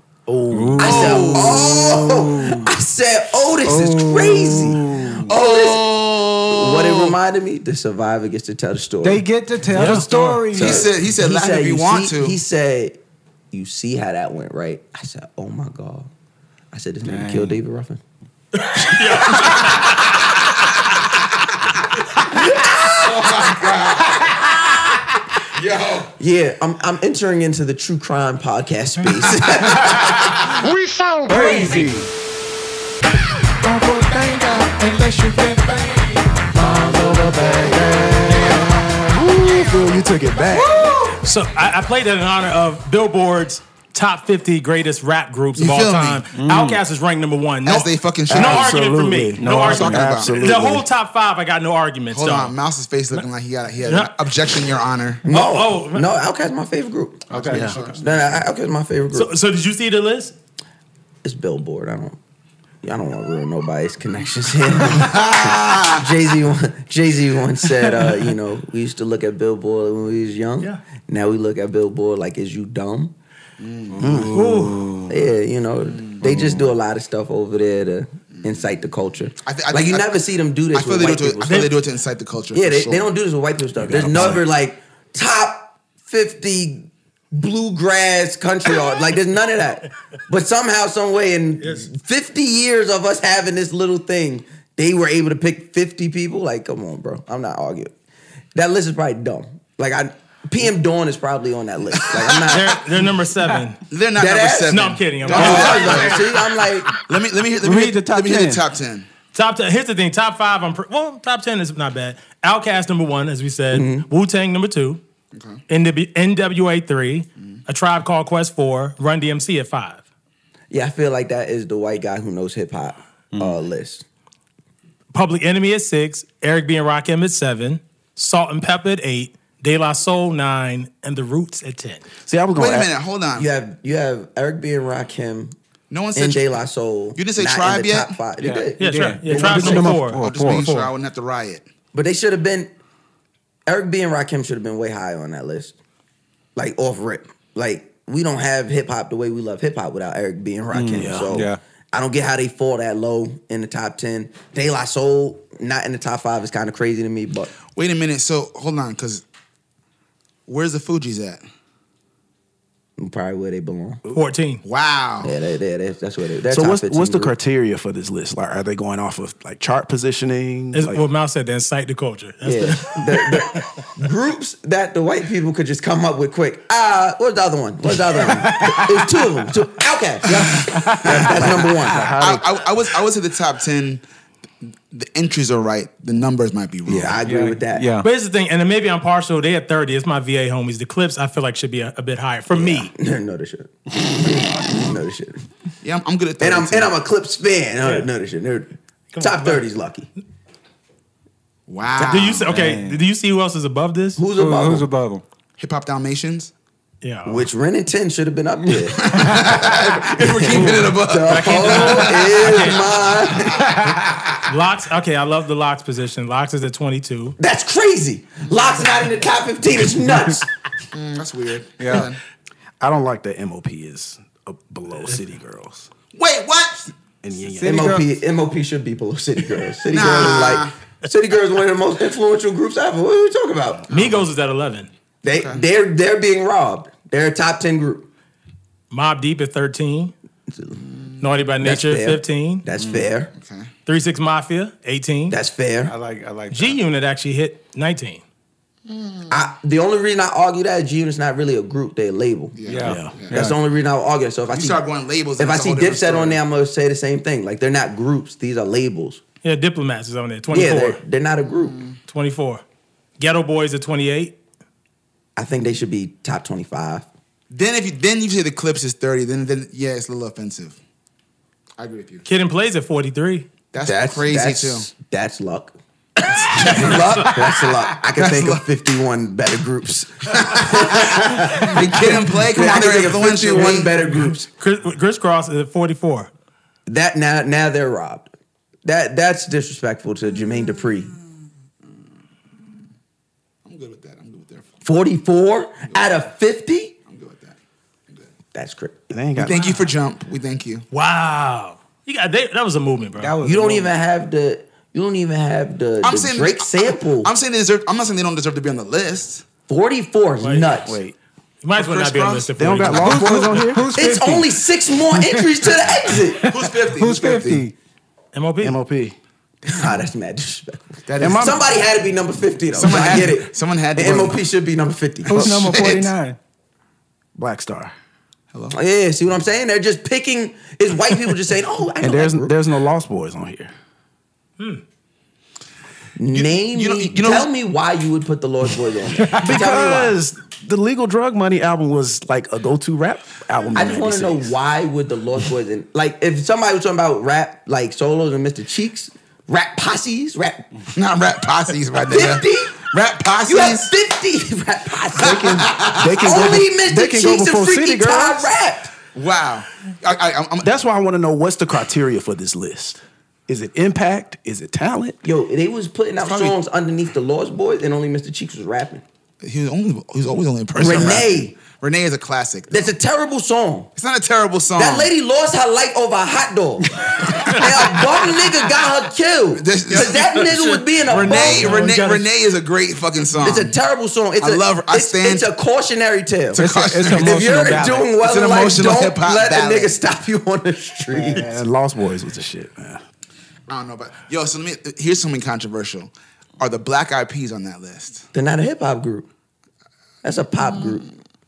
I said, oh, I said, oh, this is crazy. Oh, this- what it reminded me, the survivor gets to tell the story. They get to tell the story. So- said, "Laugh if you want see- to." He said, you see how that went, right? I said, oh my God. I said, this nigga Dang. killed David Ruffin. Yo. Yeah, I'm, I'm entering into the true crime podcast space. We sound crazy. Phil, you took it back. So I, I played that in honor of Billboard's top 50 greatest rap groups of You all feel me? time. Mm. Outcast is ranked number one. No, As they fucking should. No argument for me. Absolutely. No, No argument. argument. Absolutely. The whole top five, I got no arguments. Hold so. on, Mouse's face looking like he got he had No. an objection, Your Honor. No, no, Outkast my favorite group. Okay, Yeah. sure. No, no, Outkast my favorite group. So, so did you see the list? it's Billboard. I don't. I don't want to ruin nobody's connections here. Jay Z, Jay Z once said, uh, "You know, we used to look at Billboard when we was young. Yeah. Now we look at Billboard like, is you dumb? Ooh. Yeah, you know, they just do a lot of stuff over there to incite the culture. I thi- I like think- you I- never see them do this. I feel, with they do, white it to, people I feel stuff. they do it to incite the culture. Yeah, for they, sure. they don't do this with white people stuff. There's never like top 50 bluegrass country art. Like there's none of that. But somehow, some way, in 50 years of us having this little thing, they were able to pick 50 people. Like, come on, bro. I'm not arguing. That list is probably dumb. Like I PM Dawn is probably on that list. Like I'm They're, not they're number seven. They're not Dead number ass? seven. No, I'm kidding. I'm Don't kidding. do that. See, I'm like, Let me let me hear, let me Read hear, the top let me hear 10. the top ten. Top ten. Here's the thing. Top five. I'm pre- well. Top ten is not bad. Outcast number one, as we said. Mm-hmm. Wu Tang number two. NW- NWA three. Mm-hmm. A Tribe Called Quest four. Run DMC at five. yeah, I feel like that is the white guy who knows hip hop uh, Mm. list. Public Enemy at six. Eric B and Rakim at seven. Salt and Pepper at eight. De La Soul nine, and The Roots at ten. See, I was Wait going. a minute, hold on. You have you have Eric B and Rakim. No one in said De La Soul. You didn't say not in Tribe the yet? Top five. You did. Yeah, Tri- yeah, But Tribe's they- number number four. four. I'm just making sure I wouldn't have to riot. But they should have been. Eric B and Rakim should have been way high on that list, like off rip. Like we don't have hip hop the way we love hip hop without Eric B and Rakim. Mm, yeah. So Yeah. I don't get how they fall that low in the top ten. De La Soul not in the top five is kind of crazy to me, but Wait a minute. So hold on, because where's the Fuji's at? probably where they belong. Fourteen. Wow. Yeah, they, they, they, that's where they. That's So what's what's the criteria for this list? Like, are they going off of like chart positioning? Is Like- what Mouse said. That incite the culture. That's Yeah, the, the groups that the white people could just come up with quick. Uh, what's the other one? What's the other one? It's two of them. Two. Outcast. Yeah. That's, that's number one. I, I, I was I was at the top ten. The entries are right. The numbers might be wrong. I agree with that. Yeah. But here's the thing, and then maybe I'm partial. They at 30. It's my VA homies. The clips I feel like should be a, a bit higher for me. no, they should. no, they should. yeah, I'm, I'm good at that. And I'm and I'm a Clips fan. No, no, they should. They're Come top on, bro. thirties lucky. wow. Do you see, okay? Do you see who else is above this? Who's Who- above? who's them? above them? hip hop Dalmatians? Yeah. Which Ren and Ten should have been up there. the If we're keeping it above. whole is mine. locks? Okay, I love the locks position. Locks is at 22. That's crazy. Locks not in the top fifteen. It's nuts. Mm, that's weird. Yeah. I don't like that MOP is uh, below City Girls Wait, what? and Yin Yang. City MOP, Girls- MOP should be below City Girls. City Nah. Girls is like City Girls is one of the most influential groups ever. What are we talking about? Migos is at 11. They they're they're being robbed. They're a top ten group. Mob Deep at 13. Naughty by That's Nature at fair. 15. That's fair. Okay. 3 6 Mafia 18. That's I fair. like I like G that. Unit actually hit 19. I, the only reason I argue that is G Unit's not really a group. They're a label. Yeah. Yeah. That's the only reason I would argue. that. So if I You see start going if labels. and I it's a see whole different Dipset on story. there, I'm gonna say the same thing. Like they're not groups. These are labels. Yeah, Diplomats is on there. Yeah, 24. they're, they're not a group. 24. Ghetto Boys at 28. I think they should be top twenty five. Then if you then you say the clips is thirty, then then yeah, it's a little offensive. I agree with you. Kid and Plays at 43. That's, crazy that's, too. That's luck. that's luck. That's luck. I can think of 51 better groups. They kid and play. Come on, I can they're think of influential. 51 One better groups. Chris, Chris Cross is at 44. That now now they're robbed. That that's disrespectful to Jermaine Dupree. I'm good with that. I'm good with that. 44 out of 50? I'm good with that. I'm good. That's crazy. We thank you for jump. We thank you. Wow. You got they, that was a movement, bro. you don't even have the. You don't even have the, I'm the saying Drake sample. I'm saying they deserve. I'm not saying they don't deserve to be on the list. Forty four is nuts. Wait, you might as well not be on the list if They don't 40. got Lost Boys on here? Who's It's 50? only six more entries to the exit. Who's fifty? Who's 50? MOP. MOP. Ah, that's mad disrespectful. That is- Somebody had to be number 50, though. Someone so I had- get it. someone had to And be. MOP should be number 50. Who's number shit. 49? Black Star. Hello. Oh, Yeah, see what I'm saying? They're just picking. It's white people just saying, oh, I know And there's that group. there's no Lost Boys on here. Name you know- me. you know- tell me why you would put the Lord's Boys on. there. Tell me why. Because the Legal Drug Money album was like a go-to rap album. I in just want to know 96. why would the Lost Boys and like if somebody was talking about rap like solos and Mr. Cheeks, rap posses, rap not rap posses, my nigga. fifty. Rap posses. You have fifty rap posses. They can- they can go Only before- Mr. they can go Cheeks before and Freaky City Todd Girls. rap. Wow. I, I, I'm, I'm- That's why I want to know what's the criteria for this list. Is it impact? Is it talent? Yo, they was putting out probably- songs underneath the Lost Boys, and only Mr. Cheeks was rapping. he was only he was always only in person. Renee. rapping. Renee is a classic. though. That's a terrible song. It's not a terrible song. That lady lost her life over a hot dog. and a bum nigga got her killed. This- Because that nigga was being a Renee, bum. Renee, gotta- Renee is a great fucking song. It's a terrible song. It's I a- love her. I it's, stand- it's a cautionary tale. It's a cautionary- it's an if you're emotional ballad. doing well It's an in life, emotional don't hip-hop let ballad. a nigga stop you on the street. And Lost Boys was the shit, man. I don't know, but yo, so let me. Here's something controversial. Are the Black Eyed Peas on that list? They're not a hip hop group. That's a pop group.